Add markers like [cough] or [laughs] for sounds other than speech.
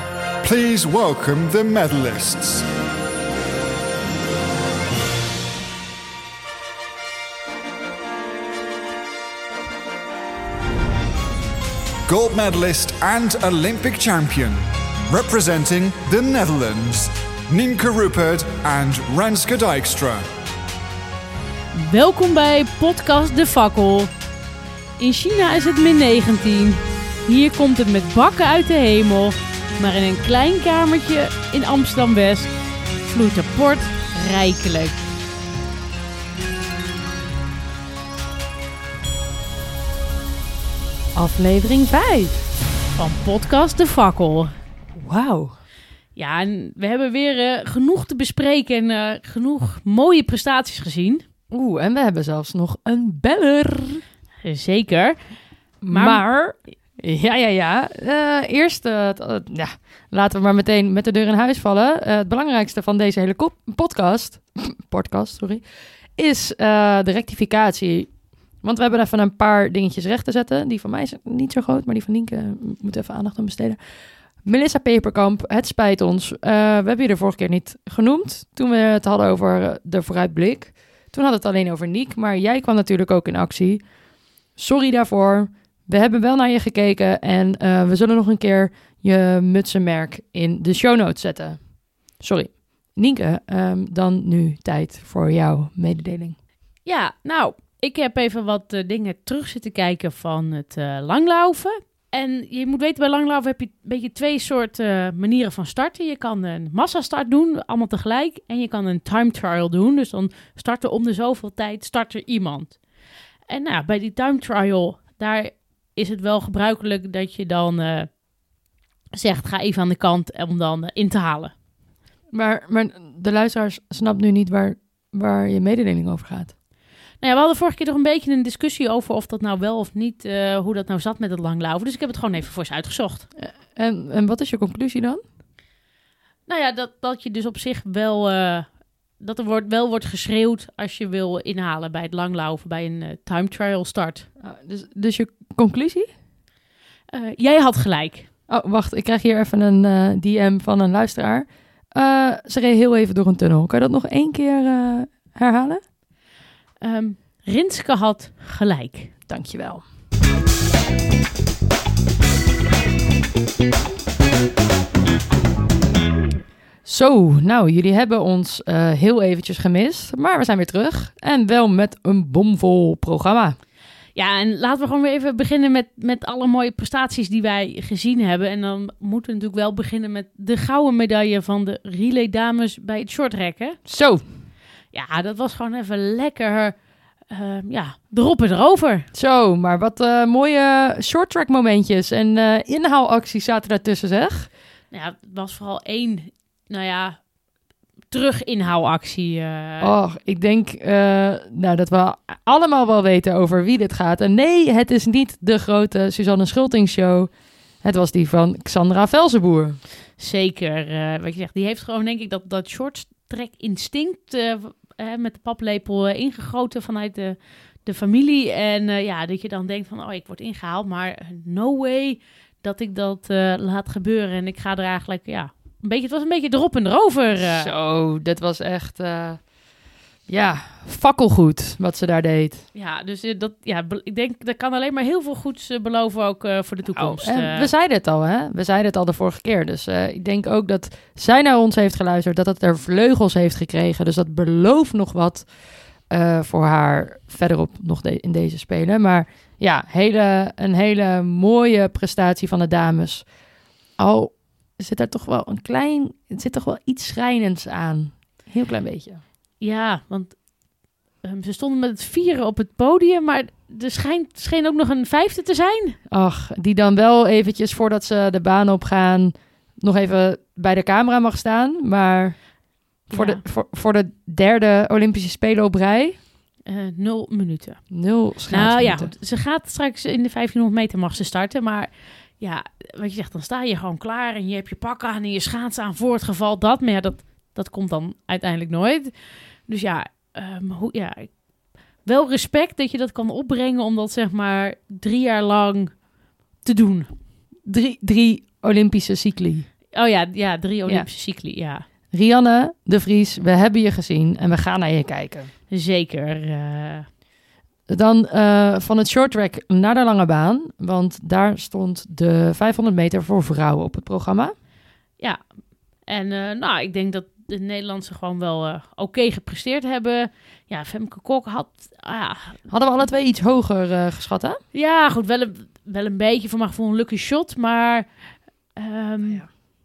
Please welcome the medalists. Gold medalist and Olympic champion, representing the Netherlands, Nienke Rupert and Renske Dijkstra. Welkom bij podcast De Fakkel. In China is het min 19. Hier komt het met bakken uit de hemel. Maar in een klein kamertje in Amsterdam-West vloeit de port rijkelijk. Aflevering 5 van podcast De Fakkel. Wauw. Ja, en we hebben weer eh, genoeg te bespreken en eh, genoeg mooie prestaties gezien. Oeh, en we hebben zelfs nog een beller. Zeker. Maar, Maar- ja, ja, ja. Eh, eerst, eh, eh, ja, laten we maar meteen met de deur in huis vallen. Het belangrijkste van deze hele podcast, [laughs] podcast, sorry, is de rectificatie. Want we hebben even een paar dingetjes recht te zetten. Die van mij is niet zo groot, maar die van Nienke moet even aandacht aan besteden. Melissa Peperkamp, het spijt ons. We hebben je de vorige keer niet genoemd toen we het hadden over de vooruitblik. Toen we het alleen over Niek, maar jij kwam natuurlijk ook in actie. Sorry daarvoor. We hebben wel naar je gekeken en eh, we zullen nog een keer je mutsenmerk in de show notes zetten. Sorry. Nienke, ehm, dan nu tijd voor jouw mededeling. Ja, nou, ik heb even wat eh, dingen terug zitten kijken van het eh, langlaufen. En je moet weten, bij langlaufen heb je een beetje twee soorten eh, manieren van starten. Je kan een massastart doen, allemaal tegelijk. En je kan een time trial doen. Dus dan starten om de zoveel tijd start er iemand. En nou, bij die time trial, daar is het wel gebruikelijk dat je dan eh, zegt, ga even aan de kant om dan eh, in te halen. Maar, maar de luisteraars snapt nu niet waar, waar je mededeling over gaat. Nou ja, we hadden vorige keer toch een beetje een discussie over of dat nou wel of niet, eh, hoe dat nou zat met het langlaufen. Dus ik heb het gewoon even voor ze uitgezocht. En, en wat is je conclusie dan? Nou ja, dat, dat je dus op zich wel, eh, dat er wordt, wel wordt geschreeuwd als je wil inhalen bij het langlaufen, bij een eh, time trial start. Ah, dus, dus je conclusie? Eh, jij had gelijk. Oh, wacht. Ik krijg hier even een eh, DM van een luisteraar. Eh, ze reed heel even door een tunnel. Kan je dat nog één keer eh, herhalen? Ehm Rinske had gelijk. Dankjewel. Zo, nou, jullie hebben ons eh, heel eventjes gemist, maar we zijn weer terug. En wel met een bomvol programma. Ja, en laten we gewoon weer even beginnen met, met alle mooie prestaties die wij gezien hebben. En dan moeten we natuurlijk wel beginnen met de gouden medaille van de relay dames bij het shortrekken. Zo, Ja, dat was gewoon even lekker, eh, ja, erop en erover. zo, maar wat eh, mooie short-track momentjes en eh, inhaalacties zaten daartussen, zeg. Ja, het was vooral één, nou ja, terug-inhaalactie. eh. Oh, ik denk nou, dat we allemaal wel weten over wie dit gaat. En nee, het is niet de grote Suzanne Schulting show. Het was die van Xandra Velzenboer. Zeker, wat je zegt, die heeft gewoon denk ik dat, dat short-track instinct met de paplepel eh, ingegoten vanuit de, de familie. En eh, ja, dat je dan denkt van, oh, ik word ingehaald, maar no way dat ik dat eh, laat gebeuren. En ik ga er eigenlijk, ja, een beetje, het was een beetje erop en erover. Zo, dat was echt... ja, fakkelgoed wat ze daar deed. Ja, dus eh, dat, ja, ik denk dat kan alleen maar heel veel goeds eh, beloven ook eh, voor de toekomst. En eh. we zeiden het al, hè? We zeiden het al de vorige keer. Dus ik denk ook dat zij naar ons heeft geluisterd, dat het er vleugels heeft gekregen. Dus dat belooft nog wat voor haar verderop nog de- in deze spelen. Maar ja, hele, een hele mooie prestatie van de dames. Al zit er toch wel een klein, het zit toch wel iets schrijnends aan. Heel klein beetje. Ja, want ehm, ze stonden met het vieren op het podium, maar er schijnt, scheen ook nog een vijfde te zijn. Ach, die dan wel eventjes voordat ze de baan opgaan, nog even bij de camera mag staan. Maar voor, Ja. de, voor, voor de derde Olympische Spelen op rij, Eh, nul minuten. nul Nou ja, goed, ze gaat straks in de 1500 meter mag ze starten, maar ja, wat je zegt, dan sta je gewoon klaar en je hebt je pak aan en je schaats aan voor het geval dat, maar ja, dat, dat komt dan uiteindelijk nooit. Dus ja, ehm, hoe, ja, wel respect dat je dat kan opbrengen om dat zeg maar drie jaar lang te doen. Drie, drie Olympische cycli. Oh ja, ja drie Olympische cycli, ja. Rianne de Vries, we hebben je gezien en we gaan naar je kijken. Zeker. eh. Dan eh, van het short track naar de lange baan. Want daar stond de 500 meter voor vrouwen op het programma. Ja, en eh, nou, ik denk dat de Nederlandse gewoon wel eh, oké gepresteerd hebben. Ja, Femke Kok had... ah ja, Hadden we alle twee iets hoger eh, geschat, hè? ja, goed, wel een, wel een beetje voor mijn gevoel een lucky shot, maar... ehm, Ja.